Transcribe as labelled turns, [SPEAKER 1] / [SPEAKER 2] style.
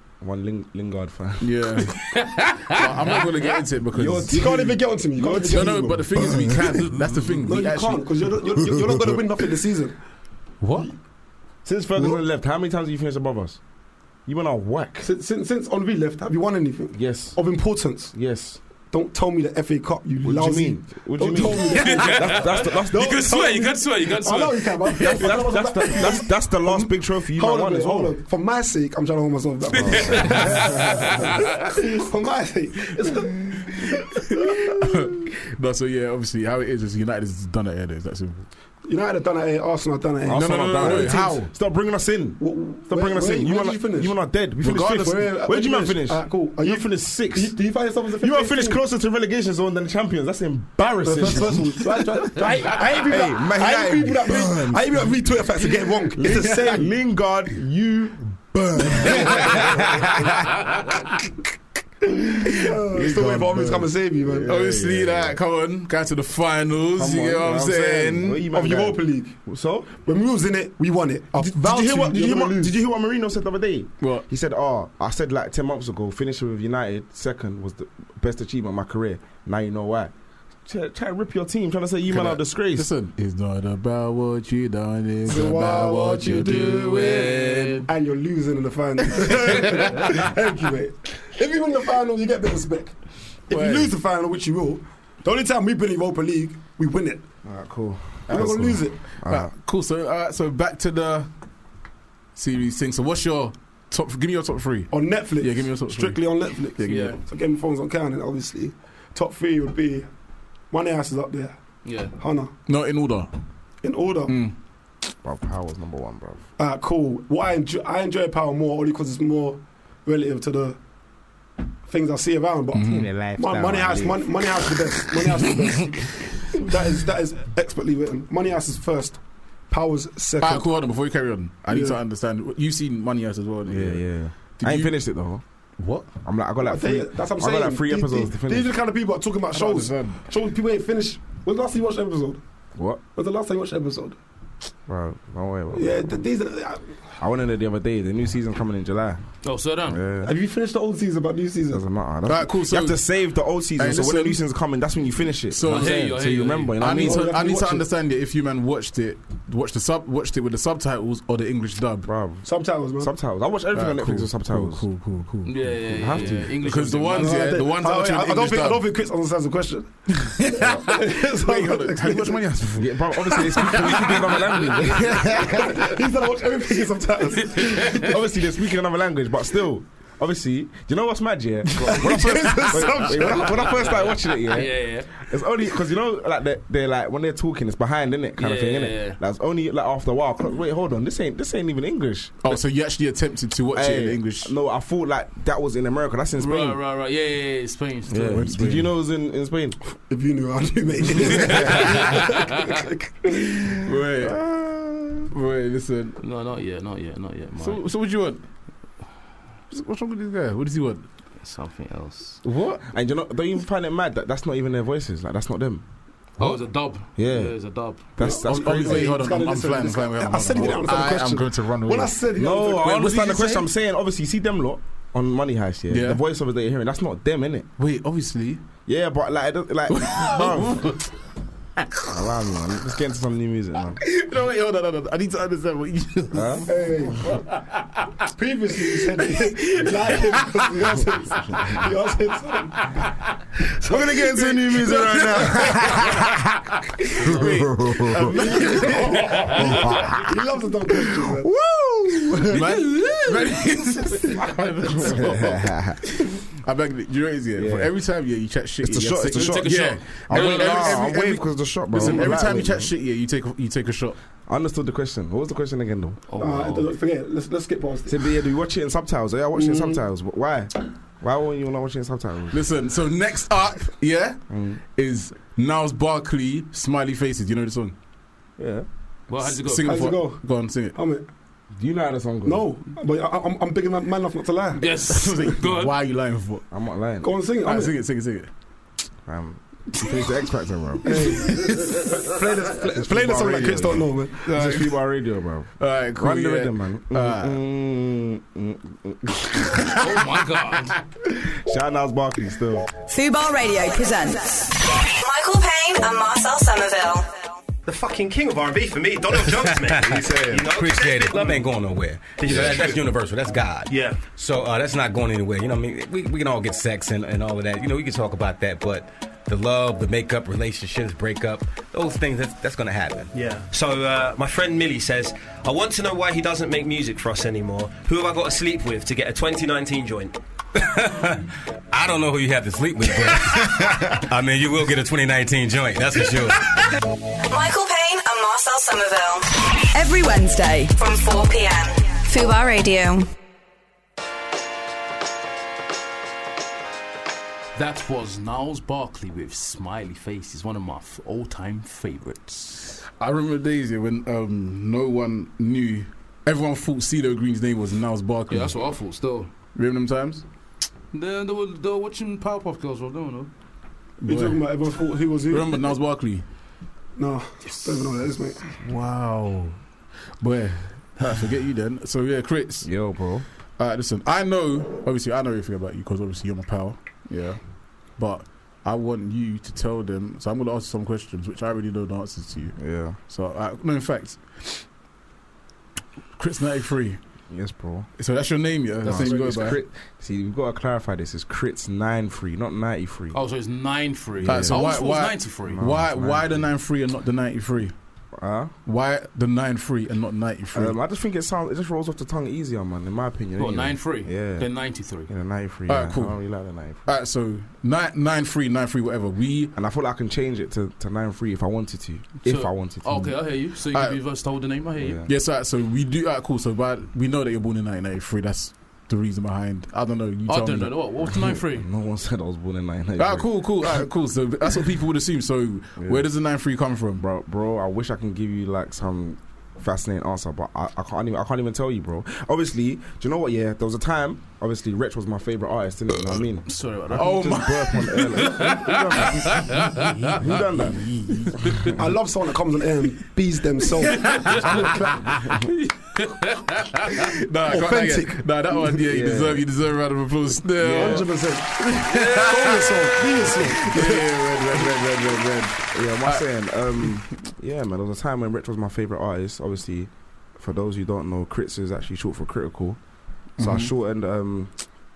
[SPEAKER 1] One Ling- Lingard fan.
[SPEAKER 2] yeah. But I'm not gonna get into it because
[SPEAKER 3] You can't even get onto me. You can't even
[SPEAKER 2] no,
[SPEAKER 3] get
[SPEAKER 2] no.
[SPEAKER 3] onto me,
[SPEAKER 2] But the thing is, we can. That's the thing.
[SPEAKER 3] bro.
[SPEAKER 2] we
[SPEAKER 3] no, you
[SPEAKER 2] actually,
[SPEAKER 3] can't because you're, you're, you're not going to win nothing this season.
[SPEAKER 2] What?
[SPEAKER 1] Since Ferguson left, how many times have you finished above us? You went on whack.
[SPEAKER 3] Since since, since Henri left, have you won anything
[SPEAKER 1] Yes.
[SPEAKER 3] of importance?
[SPEAKER 1] Yes.
[SPEAKER 3] Don't tell me the FA Cup, you
[SPEAKER 1] What do you
[SPEAKER 3] lousy.
[SPEAKER 1] mean? What do you
[SPEAKER 3] Don't
[SPEAKER 1] mean?
[SPEAKER 3] tell me.
[SPEAKER 1] That's, that's, the, that's,
[SPEAKER 3] Don't
[SPEAKER 1] the,
[SPEAKER 4] You can
[SPEAKER 3] tell
[SPEAKER 4] swear,
[SPEAKER 3] me.
[SPEAKER 4] you can swear, you can
[SPEAKER 3] I know
[SPEAKER 4] swear.
[SPEAKER 3] you can, but
[SPEAKER 1] that's, that's, that's, the, that's, that's the last big trophy you might
[SPEAKER 3] Hold
[SPEAKER 1] won
[SPEAKER 3] on,
[SPEAKER 1] as
[SPEAKER 3] hold
[SPEAKER 1] well.
[SPEAKER 3] on. For my sake, I'm trying to hold myself back. For my sake, it's the,
[SPEAKER 2] No, so yeah, obviously, how it is is United has done it. It is that simple.
[SPEAKER 3] United have done it here, Arsenal have done eh? it here.
[SPEAKER 1] Arsenal
[SPEAKER 2] no, no,
[SPEAKER 1] done
[SPEAKER 2] no,
[SPEAKER 1] it.
[SPEAKER 2] no, how?
[SPEAKER 1] Stop bringing us in.
[SPEAKER 3] Wh-
[SPEAKER 1] Stop
[SPEAKER 3] where-
[SPEAKER 1] bringing us
[SPEAKER 3] where-
[SPEAKER 1] in. You
[SPEAKER 3] where
[SPEAKER 1] are
[SPEAKER 3] did you finish?
[SPEAKER 1] You are not dead. We finished
[SPEAKER 2] Regardless-
[SPEAKER 1] fifth.
[SPEAKER 3] Where-
[SPEAKER 1] Where,
[SPEAKER 3] where
[SPEAKER 1] did you man finish?
[SPEAKER 3] Alright, cool. Are
[SPEAKER 1] you,
[SPEAKER 3] you-
[SPEAKER 1] finished sixth.
[SPEAKER 3] Do you, do you find yourself as a
[SPEAKER 1] You are
[SPEAKER 3] fifth
[SPEAKER 1] finished
[SPEAKER 3] team?
[SPEAKER 1] closer to relegation zone than the champions. That's
[SPEAKER 3] First,
[SPEAKER 1] embarrassing.
[SPEAKER 3] first, first of all, try- try- try- I ain't people
[SPEAKER 1] Hey, man,
[SPEAKER 3] that- I ain't people
[SPEAKER 1] United
[SPEAKER 3] that read-
[SPEAKER 1] burns.
[SPEAKER 3] I ain't people that read Twitter facts to get it wrong. It's the same.
[SPEAKER 1] Lingard, you burn.
[SPEAKER 3] It's the way for Armin to come and save you, man.
[SPEAKER 2] Obviously, like, come on, go to the finals.
[SPEAKER 1] Come
[SPEAKER 2] you know
[SPEAKER 1] on,
[SPEAKER 2] what I'm saying?
[SPEAKER 1] Where you man
[SPEAKER 3] Of Europa
[SPEAKER 1] going?
[SPEAKER 3] League.
[SPEAKER 1] So,
[SPEAKER 3] When we was in it, we won it. I
[SPEAKER 1] did,
[SPEAKER 3] vouch
[SPEAKER 1] did you hear
[SPEAKER 3] to
[SPEAKER 1] what? Did you
[SPEAKER 3] you're
[SPEAKER 1] hear what,
[SPEAKER 3] gonna lose.
[SPEAKER 1] did you hear what Marino said the other day?
[SPEAKER 2] What?
[SPEAKER 1] He said, "Oh, I said like ten months ago, finishing with United second was the best achievement of my career. Now you know why." Try, try to rip your team, trying to say you man
[SPEAKER 2] I-
[SPEAKER 1] are disgrace.
[SPEAKER 2] Listen, it's not about what you done, it's
[SPEAKER 3] So
[SPEAKER 2] about what you doing.
[SPEAKER 3] doing? And you're losing in the final. Thank you, mate. If you win the final, you get the respect. If
[SPEAKER 2] Wait.
[SPEAKER 3] you lose the final, which you will, the only time we've been in Europa League, we win it.
[SPEAKER 1] Alright, cool.
[SPEAKER 3] We're not going to lose it.
[SPEAKER 2] Right, cool. So, uh, so back to the series thing. So, what's your top? Give me your top three.
[SPEAKER 3] On Netflix.
[SPEAKER 2] Yeah, give me your top
[SPEAKER 3] Strictly on Netflix.
[SPEAKER 2] Yeah, give me
[SPEAKER 4] Yeah.
[SPEAKER 3] So Game of Thrones on counting, obviously. Top three would be Money House is up there.
[SPEAKER 4] Yeah.
[SPEAKER 3] Hannah.
[SPEAKER 2] No, in order.
[SPEAKER 3] In order.
[SPEAKER 2] Mm.
[SPEAKER 1] Bruv, Power's number one, bruv.
[SPEAKER 3] Ah, cool. What I enjoy, I enjoy Power more only because it's more relative to the things I see around. But
[SPEAKER 1] Mm-hmm.
[SPEAKER 3] Mon- Money House, money, money House is the best. Money House is the best. that is that is expertly written. Money House is first. Powers second.
[SPEAKER 2] All right, cool. Hold on. Before you carry on, I need
[SPEAKER 3] Yeah.
[SPEAKER 2] to understand. You've seen Money House as well. haven't
[SPEAKER 1] Yeah,
[SPEAKER 2] you?
[SPEAKER 1] yeah.
[SPEAKER 2] Did
[SPEAKER 1] I ain't
[SPEAKER 2] you-
[SPEAKER 1] finished it though.
[SPEAKER 2] What?
[SPEAKER 1] I'm like, I got
[SPEAKER 3] I
[SPEAKER 1] like
[SPEAKER 3] tell
[SPEAKER 1] three.
[SPEAKER 3] you, that's what I'm
[SPEAKER 1] I
[SPEAKER 3] saying.
[SPEAKER 1] got like three
[SPEAKER 3] These-
[SPEAKER 1] episodes
[SPEAKER 3] these-
[SPEAKER 1] to finish.
[SPEAKER 3] These are the kind of people that are talking about
[SPEAKER 2] I don't
[SPEAKER 3] shows.
[SPEAKER 2] understand.
[SPEAKER 3] Shows people ain't finished. When's the last time you watched an episode?
[SPEAKER 1] What?
[SPEAKER 3] When's the last time you watched an episode?
[SPEAKER 1] Bro, don't worry about it.
[SPEAKER 3] Yeah, th- these are. uh,
[SPEAKER 1] I went in there the other day. The new season's coming in July.
[SPEAKER 4] Oh, so done.
[SPEAKER 1] Yeah.
[SPEAKER 3] Have you finished the old season but new season?
[SPEAKER 1] Doesn't matter. That's-
[SPEAKER 2] All right, cool. So
[SPEAKER 1] you have to save the old season.
[SPEAKER 2] Hey,
[SPEAKER 1] so when the
[SPEAKER 2] listen.
[SPEAKER 1] new season's coming, that's when you finish it.
[SPEAKER 2] So-
[SPEAKER 1] you know what I'm
[SPEAKER 4] I hear
[SPEAKER 1] saying?
[SPEAKER 4] you, I
[SPEAKER 1] so
[SPEAKER 4] hear
[SPEAKER 1] you
[SPEAKER 4] you, I hear
[SPEAKER 1] remember. You know what
[SPEAKER 2] I
[SPEAKER 1] I mean?
[SPEAKER 2] need
[SPEAKER 3] Oh,
[SPEAKER 2] to.
[SPEAKER 3] you have
[SPEAKER 2] I
[SPEAKER 3] to
[SPEAKER 2] need to
[SPEAKER 3] watch it.
[SPEAKER 2] understand it. If you man watched it, watch the sub, watched it with the subtitles or the English dub.
[SPEAKER 1] Bro,
[SPEAKER 3] Subtitles, man.
[SPEAKER 1] subtitles. I watch everything
[SPEAKER 2] Alright,
[SPEAKER 1] on Netflix
[SPEAKER 2] cool,
[SPEAKER 1] with subtitles.
[SPEAKER 2] Cool, cool, cool. cool.
[SPEAKER 4] Yeah, yeah, yeah.
[SPEAKER 1] have to.
[SPEAKER 4] yeah. English
[SPEAKER 2] Because the
[SPEAKER 4] was in
[SPEAKER 2] ones, yeah, the ones
[SPEAKER 3] I,
[SPEAKER 2] that watch it
[SPEAKER 3] I,
[SPEAKER 2] with
[SPEAKER 3] I don't
[SPEAKER 2] English
[SPEAKER 3] think I don't
[SPEAKER 2] dub.
[SPEAKER 3] think Chris understands the question. So-
[SPEAKER 2] Wait, hold on. Have you watched Money House before?
[SPEAKER 1] Yeah, bro, obviously, they speak, they speak another language.
[SPEAKER 3] He said I watch everything sometimes.
[SPEAKER 1] obviously, they're speaking another language, but still. Obviously, do you know what's mad, yeah? When I first, wait, wait, when I- when I first started watching it,
[SPEAKER 4] Yeah, yeah.
[SPEAKER 1] It's only because you know, like they're, they're like when they're talking, it's behind, innit? Kind of
[SPEAKER 4] Yeah,
[SPEAKER 1] thing,
[SPEAKER 4] yeah,
[SPEAKER 1] innit?
[SPEAKER 4] yeah.
[SPEAKER 1] That's only like after a while. 'cause Wait, hold on, this ain't this ain't even English.
[SPEAKER 2] Oh, so you actually attempted to watch it in
[SPEAKER 1] Hey,
[SPEAKER 2] English?
[SPEAKER 1] No, I thought like that was in America. That's in Spain.
[SPEAKER 4] Right, right, right. Yeah, yeah, yeah. Spain.
[SPEAKER 1] Yeah.
[SPEAKER 4] Still.
[SPEAKER 1] Did you know it was in, in Spain?
[SPEAKER 3] If you knew, I knew, mate.
[SPEAKER 2] Wait, wait, listen.
[SPEAKER 4] No, not yet, not yet, not yet. Mate.
[SPEAKER 2] So, so what do you want? What's wrong with this guy? What does he want?
[SPEAKER 4] Something else.
[SPEAKER 1] What? And you know, don't even find it mad that that's not even their voices. Like that's not them.
[SPEAKER 4] Oh, it's a dub.
[SPEAKER 1] Yeah.
[SPEAKER 4] it's a dub.
[SPEAKER 1] That's that's
[SPEAKER 2] Oh, oh,
[SPEAKER 1] crazy.
[SPEAKER 2] Wait, hold on.
[SPEAKER 3] This guy
[SPEAKER 2] I'm, I'm
[SPEAKER 3] listen,
[SPEAKER 2] flying. I'm
[SPEAKER 3] this
[SPEAKER 2] flying.
[SPEAKER 3] guy-
[SPEAKER 2] wait, hold
[SPEAKER 3] I
[SPEAKER 2] on,
[SPEAKER 3] said he
[SPEAKER 2] hold
[SPEAKER 3] didn't
[SPEAKER 2] on.
[SPEAKER 3] answer the
[SPEAKER 2] I am
[SPEAKER 3] question.
[SPEAKER 2] going to run away.
[SPEAKER 3] when I said he
[SPEAKER 1] No,
[SPEAKER 3] answered-
[SPEAKER 1] I
[SPEAKER 2] what
[SPEAKER 1] understand the
[SPEAKER 2] did he
[SPEAKER 1] question.
[SPEAKER 2] say?
[SPEAKER 1] I'm saying obviously, see them lot on Money Heist, yeah.
[SPEAKER 2] Yeah.
[SPEAKER 1] The voiceovers that you're hearing, that's not them, innit?
[SPEAKER 2] Wait, obviously.
[SPEAKER 1] Yeah, but like, it does- like, bro. Allow me, man. Let's get into some new music, man.
[SPEAKER 2] No, wait, hold on, hold on. I need to understand what you.
[SPEAKER 1] Huh?
[SPEAKER 3] Hey, previously you said it. Like him, because he asked him. He asked him something.
[SPEAKER 1] We're gonna get into new music right now.
[SPEAKER 3] He loves the dumb questions, man.
[SPEAKER 2] Man, man- I beg you, you know what it is, yeah?
[SPEAKER 1] Yeah.
[SPEAKER 2] For every time, yeah, you chat shit.
[SPEAKER 1] It's the
[SPEAKER 2] yeah,
[SPEAKER 1] shot,
[SPEAKER 2] you
[SPEAKER 1] it's the
[SPEAKER 2] take-
[SPEAKER 1] shot.
[SPEAKER 2] you take a
[SPEAKER 4] Yeah.
[SPEAKER 2] shot.
[SPEAKER 1] I
[SPEAKER 2] Every-
[SPEAKER 1] wave,
[SPEAKER 2] every-
[SPEAKER 1] nah,
[SPEAKER 2] every-
[SPEAKER 1] I wave
[SPEAKER 2] every-
[SPEAKER 1] because the shot, bro.
[SPEAKER 2] Listen,
[SPEAKER 1] I'm
[SPEAKER 2] every
[SPEAKER 1] like,
[SPEAKER 2] time you
[SPEAKER 1] wait,
[SPEAKER 2] chat
[SPEAKER 1] man.
[SPEAKER 2] shit, yeah, you take a, you take a shot.
[SPEAKER 1] I understood the question. What was the question again, though?
[SPEAKER 4] Oh,
[SPEAKER 3] Uh,
[SPEAKER 4] wow.
[SPEAKER 3] don't- forget. it. Let's let's skip past it.
[SPEAKER 1] Said, but yeah, do you watch it in subtitles? Oh, Yeah, I watch it in subtitles. But why? Why won't you not watch it in subtitles?
[SPEAKER 2] Listen, so next up, yeah, is Niles Barkley, Smiley Faces. You know the song?
[SPEAKER 1] Yeah.
[SPEAKER 4] well, how's it go?
[SPEAKER 2] Sing it
[SPEAKER 3] How's
[SPEAKER 2] for
[SPEAKER 3] it go?
[SPEAKER 2] Go on, sing it.
[SPEAKER 3] I'm it.
[SPEAKER 1] Do you know how the song goes?
[SPEAKER 3] No, but I, I'm I'm big enough man enough not to lie.
[SPEAKER 4] Yes.
[SPEAKER 2] Like,
[SPEAKER 4] Go on.
[SPEAKER 2] Why are you lying for?
[SPEAKER 1] I'm not lying.
[SPEAKER 3] Go on, sing it. I'm
[SPEAKER 2] Alright,
[SPEAKER 3] it.
[SPEAKER 2] sing it, sing it, sing it.
[SPEAKER 1] Um, It's the X Factor, bro. Play this,
[SPEAKER 3] Play the song that kids don't know, man.
[SPEAKER 1] It's just Fubar Radio, bro.
[SPEAKER 2] All right, cool.
[SPEAKER 1] Run the
[SPEAKER 2] yeah.
[SPEAKER 1] rhythm, man. Mm, mm, mm, mm.
[SPEAKER 4] Oh my god.
[SPEAKER 1] Shout out Barkley still.
[SPEAKER 5] Fubar Radio presents Michael Payne and Marcel Somerville.
[SPEAKER 6] The fucking king of R&B for me, Donald Jones, man. You know?
[SPEAKER 7] Appreciate it. Love ain't going nowhere. You know, that- that's universal. That's God.
[SPEAKER 6] Yeah.
[SPEAKER 7] So uh, that's not going anywhere. You know what I mean? We, we can all get sex and, and all of that. You know, we can talk about that, but the love, the makeup, relationships, breakup, those things, that's, that's going to happen.
[SPEAKER 6] Yeah. So uh, my friend Millie says, I want to know why he doesn't make music for us anymore. Who have I got to sleep with to get a 2019 joint?
[SPEAKER 7] I don't know who you have to sleep with, but I mean, you will get a 2019 joint. That's for sure.
[SPEAKER 5] Michael Payne and Marcel Somerville. Every Wednesday from 4 p.m. Fubar Radio.
[SPEAKER 4] That was Niles Barkley with Smiley Face. He's one of my f- all-time favorites.
[SPEAKER 2] I remember days yeah, when um, no one knew. Everyone thought CeeLo Green's name was Niles Barkley.
[SPEAKER 4] Yeah, that's what I thought. Still,
[SPEAKER 2] Remember them times?
[SPEAKER 4] they, they, were, they were watching Powerpuff Girls. I don't know.
[SPEAKER 3] You talking about everyone thought who was who?
[SPEAKER 2] Remember Niles Barkley?
[SPEAKER 3] No, don't even know what that is, mate.
[SPEAKER 2] Wow. Boy, I forget you then. So yeah, Chris.
[SPEAKER 1] Yo, bro.
[SPEAKER 2] Uh, listen, I know, obviously, I know everything about you because obviously you're my pal. Yeah. But I want you to tell them. So I'm going to ask you some questions, which I already know the answers to.
[SPEAKER 1] Yeah.
[SPEAKER 2] So, uh, no, in fact, Chris 93.
[SPEAKER 1] Yes, bro.
[SPEAKER 2] So that's your name, yeah? That's the name you
[SPEAKER 1] it's
[SPEAKER 2] go by.
[SPEAKER 1] Crit- See, we've got to clarify this. It's crits nine three, not ninety three.
[SPEAKER 4] Oh, so it's nine three.
[SPEAKER 2] Alright, so why-
[SPEAKER 4] I always thought it
[SPEAKER 2] why-
[SPEAKER 4] was ninety-three.
[SPEAKER 1] No.
[SPEAKER 2] Why,
[SPEAKER 1] it's
[SPEAKER 2] why the 93 and not the 93?
[SPEAKER 1] Huh?
[SPEAKER 2] Why the 93 and not 93?
[SPEAKER 1] Um, I just think it sounds. It just rolls off the tongue easier, man. In my opinion.
[SPEAKER 4] What
[SPEAKER 1] anyway.
[SPEAKER 4] nine three?
[SPEAKER 1] Yeah.
[SPEAKER 4] Then ninety-three.
[SPEAKER 1] Yeah, the ninety three.
[SPEAKER 2] Alright,
[SPEAKER 1] yeah.
[SPEAKER 2] cool.
[SPEAKER 1] I don't really like the ninety three.
[SPEAKER 2] All right, so nine, 93, 93, whatever. We.
[SPEAKER 1] And I feel like I can change it to, to nine three if I wanted to. if
[SPEAKER 4] So-
[SPEAKER 1] I wanted to.
[SPEAKER 4] Okay, I hear you. So you
[SPEAKER 2] Alright.
[SPEAKER 4] can be versatile with the name. I hear you.
[SPEAKER 1] Yeah.
[SPEAKER 2] Yes, all right, so we do. All right, cool. So but we know that you're born in 1993. That's the reason behind. Oh, I don't know. You
[SPEAKER 4] I
[SPEAKER 2] tell
[SPEAKER 4] don't
[SPEAKER 2] me.
[SPEAKER 4] know what. What's nine three?
[SPEAKER 1] No one said I was born in nine ninety three.
[SPEAKER 2] Ah, cool, cool, ah, cool. So that's what people would assume. So where does the nine three come from, bro?
[SPEAKER 1] bro, bro. I wish I can give you like some fascinating answer, but I, I can't even. I can't even tell you, bro. Obviously, do you know what? Yeah, there was a time. Obviously, Rich was my favorite artist. Didn't it? You know what I mean?
[SPEAKER 4] Sorry about that.
[SPEAKER 2] Oh
[SPEAKER 1] Just
[SPEAKER 2] my!
[SPEAKER 1] burp on air, like- Who done that? Who done that?
[SPEAKER 3] I love someone that comes on air and bees themselves.
[SPEAKER 2] Nah, I can't like it.
[SPEAKER 3] Authentic.
[SPEAKER 2] Nah, that one. Yeah, you
[SPEAKER 1] Yeah.
[SPEAKER 2] deserve. You deserve a round of applause. Yeah, yeah,
[SPEAKER 3] 100%. Call yourself, be yourself.
[SPEAKER 2] yeah, red, red, red, red, red, red.
[SPEAKER 1] Yeah, am I saying? Um, yeah, man. There was a time when Rich was my favorite artist. Obviously, for those who don't know, Crits is actually short for critical. So
[SPEAKER 2] Mm-hmm.
[SPEAKER 1] I shortened um,